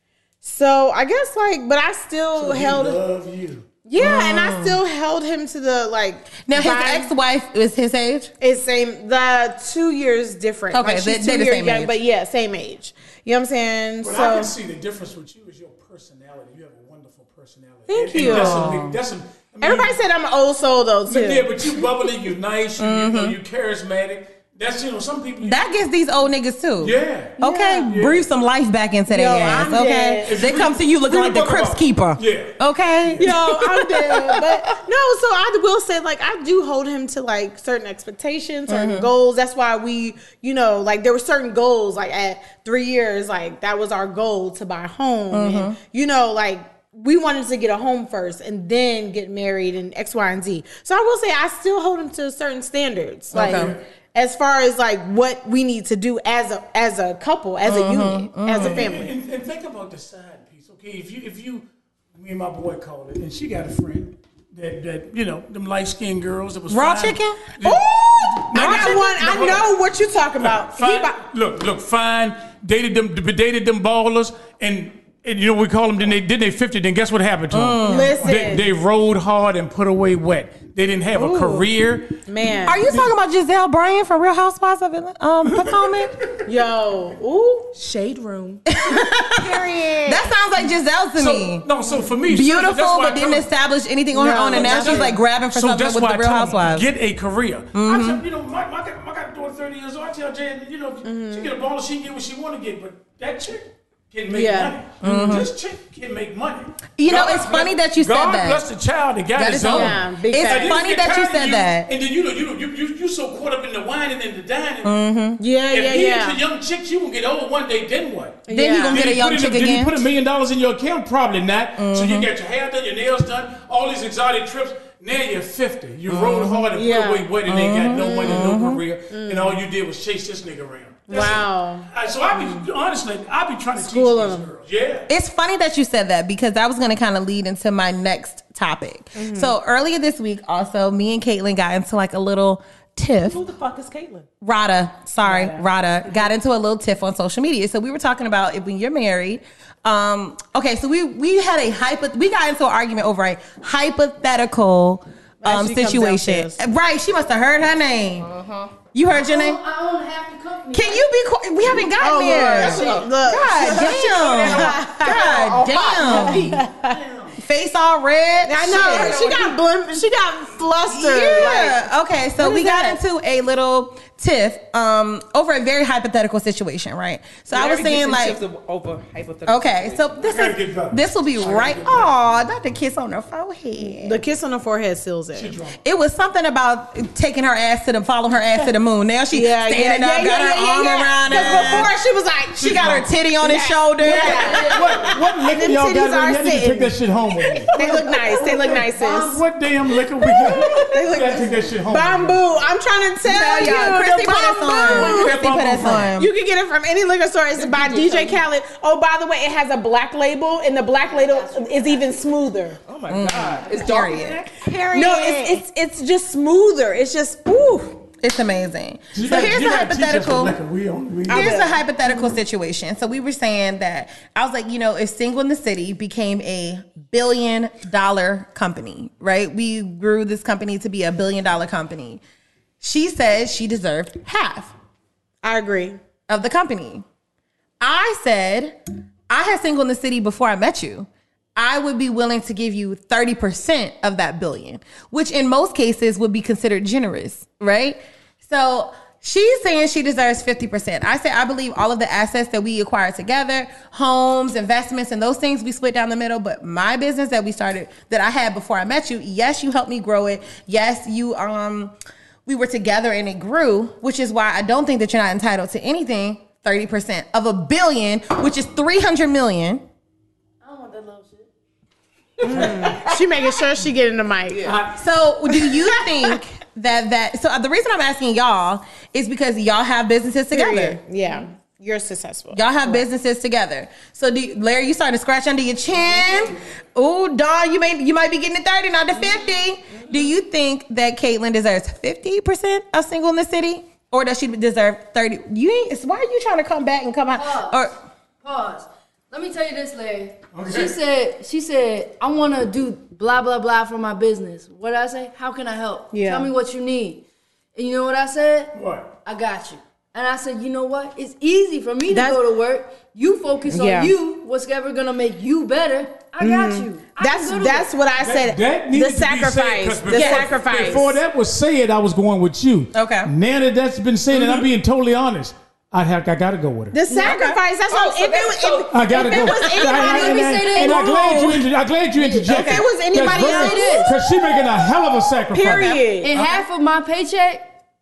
So I guess like, but I still held, Love you. yeah, and I still held him to the like. Now his vibe. ex wife is his age. It's same the two years different. Okay, like they- she's they two the years same young, age. but yeah, same age. You know what I'm saying? But I so can see the difference with you is your personality. You have a wonderful personality. Thank And- and you. that's a big- that's a- I mean, everybody said I'm an old soul though you- too. yeah, Mm-hmm. but you bubbly, you nice, you, you know, you charismatic. That's you know some people. That gets these old niggas too. yeah. Okay, breathe some life back into their Yo, ass. I'm okay, dead. they come to you looking like the Crips keeper. Yeah. Okay. Yo, I'm dead. But no, so I will say like I do hold him to like certain expectations, certain Mm-hmm. goals. That's why we, you know, like there were certain goals. Like at three years, like that was our goal to buy a home. Mm-hmm. And, you know, like we wanted to get a home first and then get married and X, Y, and Z. So I will say I still hold him to certain standards. Like Okay. as far as like what we need to do as a as a couple, as a unit, Mm-hmm. as a And- family. And, and think about the side piece, okay? If you, if you, me and my boy called it, and she got a friend that, that you know, them light skinned girls that was Raw fine. chicken? Yeah. I No, got one. no, no, I hold on. know what you're talking about. He Fine, about- look, look, fine. Dated them, dated them ballers, and And you know we call them. Then they did they fifty. Then guess what happened to them? Mm. Listen. they, they rode hard and put away wet. They didn't have a career. Man. Are you talking about Giselle Bryan from Real Housewives of Atlanta- um, Potomac? Yo, ooh, shade room. Period. That sounds like Giselle to So- me. no, so for me, beautiful, that's why I but didn't told- establish anything on her own, and now she's like grabbing for so something that's with why the Real I told them, Housewives. Mm-hmm. Get a career. I tell, you know, my, my, my, my guy doing 30 years old. I tell Jan, you know, if she get a baller, she can get what she want to get. But that chick can make Yeah. money. This chick can make money. Mm-hmm. You know, it's funny that you said God that. bless the child that got That his is own. yeah, big It's And then funny you get that you tired of said that. And then you know, you know, you, you, you so caught up in the whining and the dining. Mm-hmm. Yeah, If yeah, he yeah. is a young chick, she will get old one day. Then what? Then he Yeah. gonna Did get a you young put in chick Did you again. put a million dollars in your account? Probably not. So you got your hair done, your nails done, all these exotic trips. Now you're 50. You rode hard and Yeah. put away weight and ain't got no money, no career, and all you did was chase this nigga around. That's Wow. it. I- So I be honestly, I be trying to School teach 'em. these girls. Yeah. It's funny that you said that because that was going to kind of lead into my next topic. So earlier this week, also me and Caitlin got into like a little tiff. Who the fuck is Caitlyn? Rada, sorry, Rada, got into a little tiff on social media. So we were talking about if when you're married. Um, okay, so we we had a hypo. We got into an argument over a hypothetical um, she comes Uh-huh. situation. downstairs. Right? She must have heard her name. You heard your name. I own half the company. Can you be? Qu- we haven't Oh, gotten there. Look, God damn. God damn. Face all red. I know. Shit. She got blim- she got flustered. Yeah. okay. So we got into a little tiff um, over a very hypothetical situation, right? So I was saying like, over hypothetical. okay, so this gotta get is better. this will be right. Oh, not the kiss on her forehead. The kiss on the forehead seals it. It was something about taking her ass to the, following her ass to the moon. Now she Yeah, standing yeah, up, yeah, got her yeah, yeah, arm yeah. around her. 'Cause before she was like, she got her titty on his shoulder. What, what liquor Them y'all titties got? are around here? Y'all need to take sitting. that shit home with me. They look nice. They look nice, sis. What damn liquor we got? You gotta take that shit home. with me. Bamboo. I'm trying to tell, Tell you, y'all, the Chrissy put us on. bamboo. Chrissy put us on. You can get it from any liquor store. It's by DJ Khaled. Oh, by the way, it has a black label, and the black label is even smoother. Oh my Mm. god. It's Period. No, it's it's it's just smoother. It's just ooh. It's amazing. You So gotta- here's you a gotta teach us hypothetical. liquor. We on. We Here's a hypothetical situation. So we were saying that I was like, you know, if Single in the City became a billion dollar company, right? We grew this company to be a billion dollar company. She said she deserved half I agree. of the company. I said, I had Single in the City before I met you. I would be willing to give you 30% of that billion, which in most cases would be considered generous, right? So she's saying she deserves 50%. I said, I believe all of the assets that we acquired together, homes, investments, and those things we split down the middle. But my business that we started, that I had before I met you, yes, you helped me grow it. Yes, you, um, we were together and it grew, which is why I don't think that you're not entitled to anything 30% of a billion, which is 300 million. I don't want that little shit. She making sure she get in the mic. So, do you think that that? So, uh, the reason I'm asking y'all is because y'all have businesses together. Period. Yeah, you're successful. Y'all have businesses together. So, do you, Larry, you starting to scratch under your chin? Ooh, Dawn, you may you might be getting to thirty, not to fifty. Do you think that Caitlyn deserves fifty percent of single in the city, or does she deserve thirty? You ain't. it's- Why are you trying to come back and come out? Or Pause. Let me tell you this, Larry. Okay. She said, she said, I want to do blah blah blah for my business. What did I say? How can I help? Yeah. Tell me what you need. And you know what I said? What? I got you. And I said, you know what? It's easy for me That's- to go to work. You focus Yeah. on you. What's ever gonna make you better? I Mm-hmm. got you. I can That's go to that's work. what I said. the sacrifice. the sacrifice. Before that was said, I was going with you. Okay. Now that that's been said, Mm-hmm. and I'm being totally honest, I have I gotta go with her. the sacrifice. Oh, That's what. if, it, if, I gotta if go. it was And I- anybody, let and me I- say this. and I'm glad you, Whoa. inter- I'm glad you interjected. If it was anybody else- because she making a hell of a sacrifice. period. And half of my paycheck